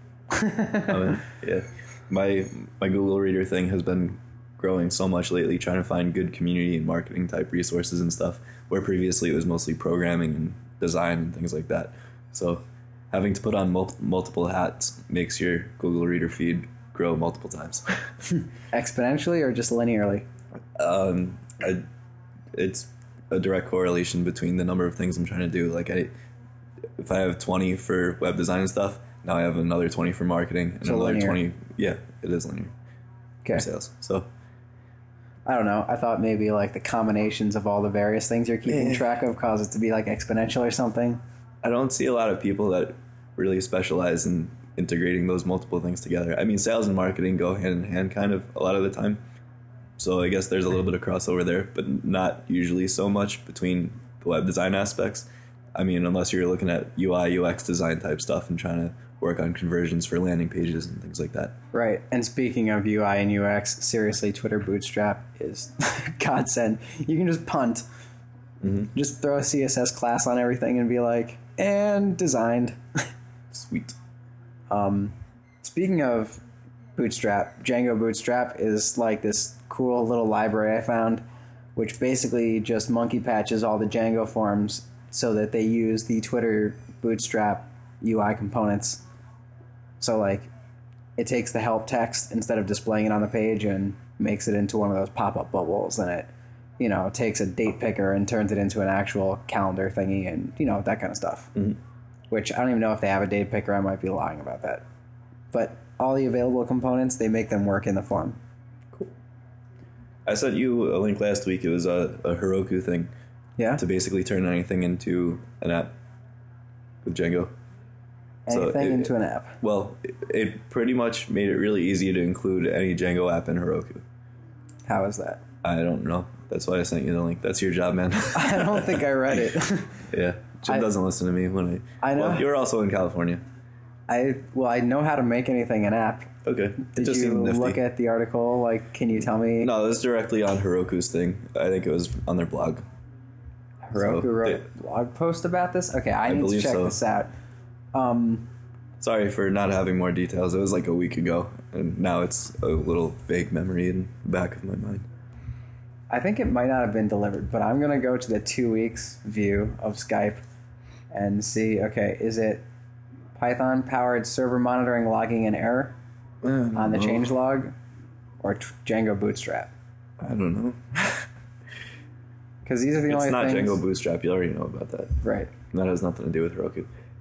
I mean, yeah, my my Google Reader thing has been growing so much lately, trying to find good community and marketing type resources and stuff. Where previously it was mostly programming and design and things like that. So having to put on mul- multiple hats makes your Google Reader feed grow multiple times. Exponentially or just linearly? um, I, it's a direct correlation between the number of things I'm trying to do. Like I, if I have 20 for web design and stuff, now I have another 20 for marketing and So another linear. 20. Yeah, it is linear for Okay. sales. So I don't know. I thought maybe like the combinations of all the various things you're keeping Yeah. track of cause it to be like exponential or something. I don't see a lot of people that really specialize in integrating those multiple things together. I mean, sales and marketing go hand in hand kind of a lot of the time. So I guess there's a little bit of crossover there, but not usually so much between the web design aspects. I mean, unless you're looking at UI, UX design type stuff and trying to work on conversions for landing pages and things like that. Right. And speaking of UI and UX, seriously, Twitter Bootstrap is godsend. You can just punt. Just throw a CSS class on everything and be like, and designed. Sweet. Speaking of Bootstrap, Django Bootstrap is like this cool little library I found, which basically just monkey patches all the Django forms so that they use the Twitter Bootstrap UI components. So, like, it takes the help text instead of displaying it on the page and makes it into one of those pop up bubbles, and it, you know, takes a date picker and turns it into an actual calendar thingy and, you know, that kind of stuff. Which I don't even know if they have a date picker. I might be lying about that but all the available components they make them work in the form I sent you a link last week. It was a, a Heroku thing yeah to basically turn anything into an app with Django. so anything it- into an app Well, it, it pretty much made it really easy to include any Django app in Heroku. how is that I don't know. That's why I sent you the link. That's your job, man. i don't think i read it yeah. Jim I- doesn't listen to me when I. I know. Well, you're also in California. i well i know how to make anything an app Okay. did you look at the article like can you tell me No, this is directly on Heroku's thing. I think it was on their blog. heroku so wrote they- a blog post about this okay i, need to believe check so. this out um Sorry for not having more details. It was like a week ago, and now it's a little vague memory in the back of my mind. I think it might not have been delivered, but I'm gonna go to the two weeks view of Skype and see okay, is it Python powered server monitoring logging an error on the change log or t- Django Bootstrap? I don't know. Because these are the It's only not things. Django Bootstrap. You already know about that. Right. That has nothing to do with Heroku.